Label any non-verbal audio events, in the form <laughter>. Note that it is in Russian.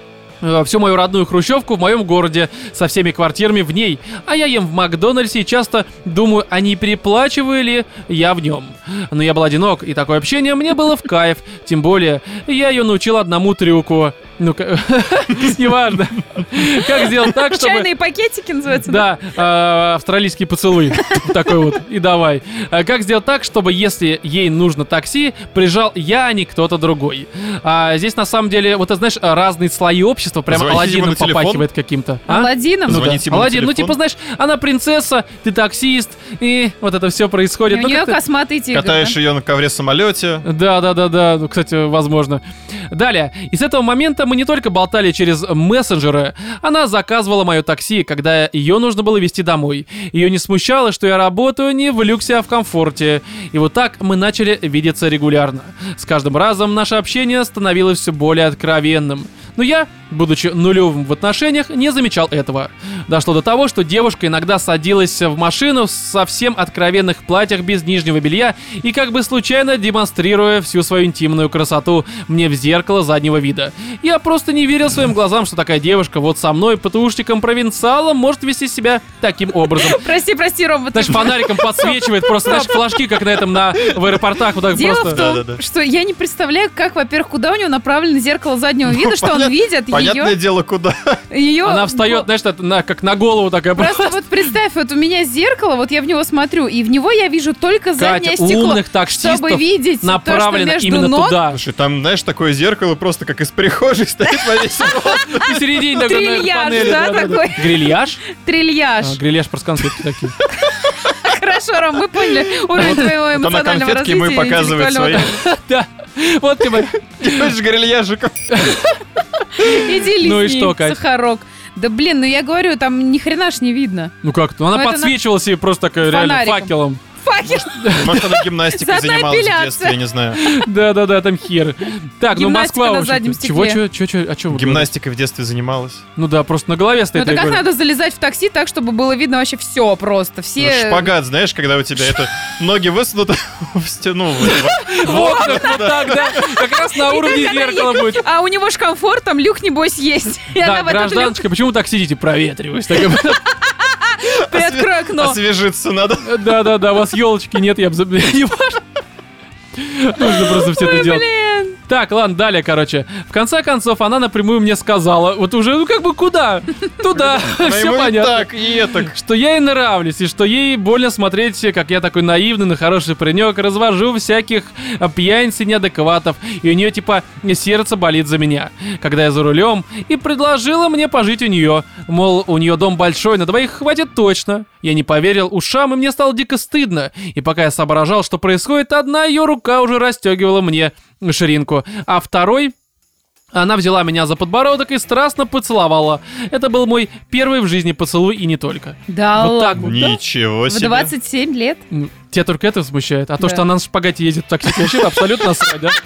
э, всю мою родную хрущевку в моем городе со всеми квартирами в ней. А я ем в Макдональдсе и часто думаю, а не переплачиваю ли я в нем. Но я был одинок, и такое общение мне было в кайф. Тем более, я ее научил одному трюку. Ну-ка, <laughs> неважно. Как сделать так, чтобы... Ну, Чайные пакетики называются? <laughs> Да, э, австралийские поцелуи. Такой вот. И давай. А Как сделать так, чтобы если ей нужно такси, прижал я, а не кто-то другой? А Здесь на самом деле, вот ты знаешь, разные слои общества, прям Звоните ему Аладдином на телефон. попахивает каким-то. А? Аладдином? Ну да. Звоните ему на Аладдин, ну телефон. типа, знаешь, она принцесса, ты таксист, и вот это все И происходит. У Ну, нее как-то- косматый тигр. Катаешь ее на ковре самолете. да, да, да, да. Ну, кстати, возможно. Далее. И с этого момента мы не только болтали через мессенджеры. Она заказывала мое такси, когда ее нужно было везти домой. Ее не смущало, что я работаю не в люксе, а в комфорте. И вот так мы начали видеться регулярно. С каждым разом наше общение становилось все более откровенным. Но я, будучи нулевым в отношениях, не замечал этого. Дошло до того, что девушка иногда садилась в машину в совсем откровенных платьях без нижнего белья и как бы случайно демонстрируя всю свою интимную красоту мне в зеркало заднего вида. Я просто не верил своим глазам, что такая девушка вот со мной, ПТУшником-провинциалом, может вести себя таким образом. Прости, прости, робот. Знаешь, фонариком подсвечивает просто, знаешь, флажки, как на этом, на, в аэропортах, вот так <laughs> Дело в просто. том, Да-да-да. что я не представляю, как, во-первых, куда у него направлено зеркало заднего вида, что он понят- видит Понятное ее. <laughs> дело, куда. ее... Она встает, знаешь, так, на- как на голову такая Просто вот представь, вот у меня зеркало, вот я в него смотрю, и в него я вижу только заднее Катя, стекло, умных таксистов чтобы видеть направлена то, что между именно ног. туда. <laughs> Слушай, там, знаешь, такое зеркало просто как из прихожей <laughs> стоит во весь рост. Посередине такой на Трильяж, панели, да, такой? Грильяж? Трильяж. А, Грильяж просто конфетки такие. <laughs> Хорошо, Ром, мы поняли уровень твоего Вот она эмоционального конфетки развития. ему и и показывает свои. интеллектуального. <laughs> Да. Вот типа, тебе. <laughs> Делаешь грильяжиком. <laughs> Иди Ну и лизни, что, Кать? Сахарок. Да блин, ну я говорю, там ни хрена ж не видно. Ну как то Она Ну, это подсвечивала себе просто такая реально Фонариком. факелом. Факел. Ну Может, она гимнастикой Заодно занималась в эпиляция. детстве, я не знаю. Да-да-да, там хер. Так, ну Гимнастика Москва, на в общем-то. заднем стекле. Чего, чего, чего, чего, о чем вы говорите? Гимнастикой в детстве занималась. Ну да, просто на голове Ну стоит. это я как говорю. надо залезать в такси так, чтобы было видно вообще все просто, все... Ну, Шпагат, знаешь, когда у тебя это ноги высунуты <laughs> в стену. В окнах вот так, да. Как раз на уровне А зеркала будет. А у него ж комфорт, там люк, небось, есть. И Да, она в этот люк гражданочка, почему так сидите? Проветриваюсь. Так, приоткрой окно. <laughs> Освежиться надо. Да-да-да, у вас елочки нет, я бы... за- Не важно. Нужно просто все это делать. Блин. Так, ладно, далее, короче. В конце концов, она напрямую мне сказала, вот уже, ну как бы куда? Туда, <laughs> Она ему все и понятно. Так, и так. Что я ей нравлюсь, и что ей больно смотреть, как я такой наивный, на хороший паренек, развожу всяких э, пьянец и неадекватов, и у нее типа сердце болит за меня, когда я за рулем, и предложила мне пожить у нее. Мол, у нее дом большой, на двоих хватит точно. Я не поверил ушам, и мне стало дико стыдно. И пока я соображал, что происходит, одна ее рука уже расстегивала мне ширинку, а второй она взяла меня за подбородок и страстно поцеловала. Это был мой первый в жизни поцелуй и не только. Да Вот так ладно. вот. Ничего В себе. 27 лет. Ну, Тебя только это смущает. А то, Да. что она на шпагате ездит в такси, тебе вообще абсолютно насрать, да?